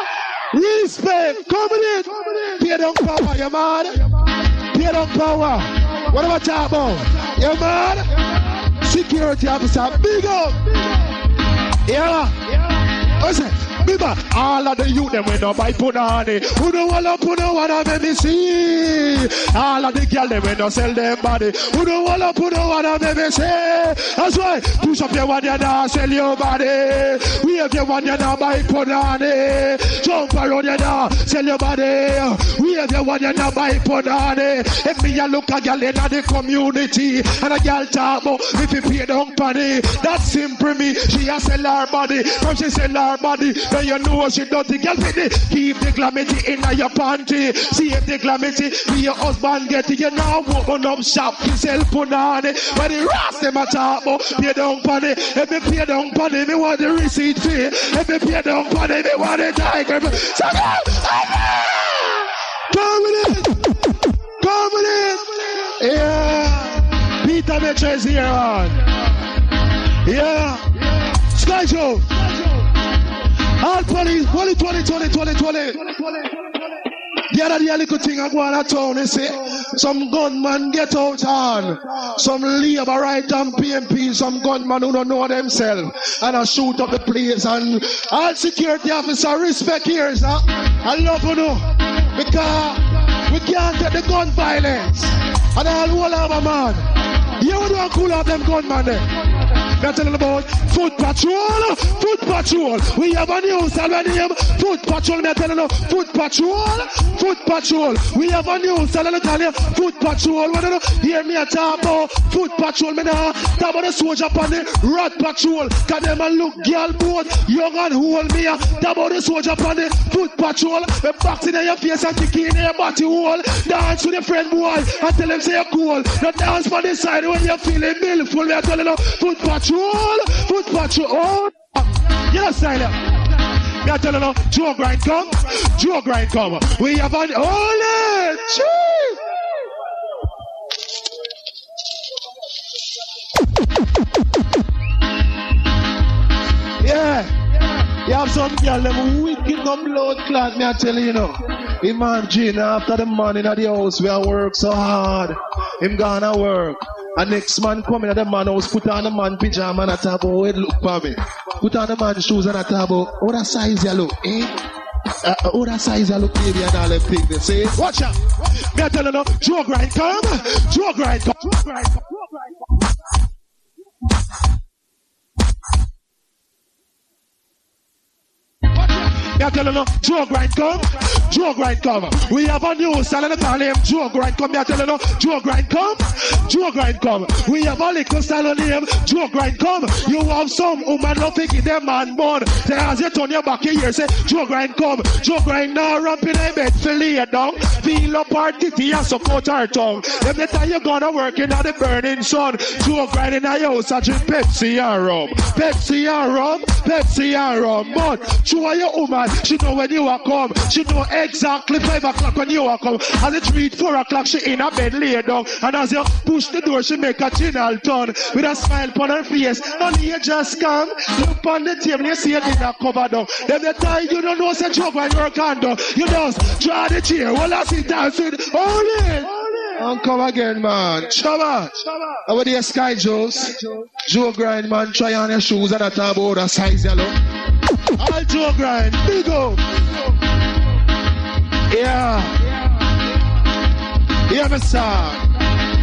Respect, come with it. Pay down power, you mad? Pay down power. What about talk about? You mad? Security officer, big up. Yeah. Listen. Remember, all of the youth them we no buy punani. Who do want to put no one on me see? All of the girl them we no sell them body. Who do want to put no one on me see? That's why push up your one you not sell your body. We have your one you not buy punani. Jump around you not sell your body. We have your one you not buy punani. If me a look a girl in the community and a girl talk about if you pay down money, that's simple me. She a sell her body, come she sell her body. Then you know she dirty girl with it. Keep the glamity in your panty. See if the glamity be your husband get it. You now open up shop, you sell punani. But the rats them a talk about pay down panty. If me pay down panty, me want the receipt fee. If me pay down panty, me want the tiger. So now, come with it. Come with it. Yeah. Peter Mitchell is here on. Yeah. Sky Joe. All police, police, 20, 20, 20, 20. The other day, little thing I go on a town, they say, some gunman get out on, some labor right on PMP, some gunman who don't know themselves, and I shoot up the place, and all security officer respect here, sir. I love you, know, because we can't get the gun violence, and I'll hold our man. You don't cool off them eh? gunman there. We're telling about Foot Patrol, Foot Patrol. We have a new seller name, Foot Patrol. We're telling you, Foot Patrol, Foot Patrol. We have a new seller name, Foot Patrol. When you hear me a talk about Foot Patrol, me nah talk about the soldier on the Rat Patrol. Cause them a look girl both young and old. Me a talk about the soldier on the Foot Patrol. We boxing in your face and kicking in your body hole. Dance with your friend boy and tell them say you're cool. Now dance for the side when you're feeling willful. We're telling you, Foot Patrol patrol, foot patrol. Oh, Yes, Tyler. Me I tell you now, Joe Grind come, Joe Grind come. We have an holy chief. Yeah, you have some girl them wicked no blood clot. Me I tell you, you know. Imagine after the man in the house where I work so hard, him gonna work. And next man coming at the man house, put on the man pajama and a tabo, it look for me. Put on the man shoes and a tabo, what a size you look, eh? uh, other size I look baby and all them things they say. Watch out! Me I tell you now, Joe Grind come, Joe Grind come. I tell you no, Joe Grind come, Joe Grind come. We have a new style and call him Joe Grind come. Me I tell you no, Joe Grind come, Joe Grind come. We have a little style on him, Joe Grind come. You have some woman love to give them man born. They as you turn your back here, say Joe Grind come, Joe Grind now rump in a bed, fill it down, feel up our titty and support our tongue. Them the time you gonna work in the burning sun, Joe Grind in a house and drink Pepsi and rum, Pepsi and rum, Pepsi and rum. But you are your woman, she know when you are come, she know exactly five o'clock when you are come. As it read four o'clock, she in a bed lay down, and as you push the door, she make a chinal turn with a smile upon her face. None here just come, look on the table, you see it in a cover down. Them the time you don't know say joke when you're condo, you just draw the chair, well I sit down, sit, hold it. And come again, man. Chaba. Over there, Sky Joes. Joe Grind, man. Try on your shoes and a tab order size, yellow. All Joe Grind. Big up. Yeah. Yeah, my son.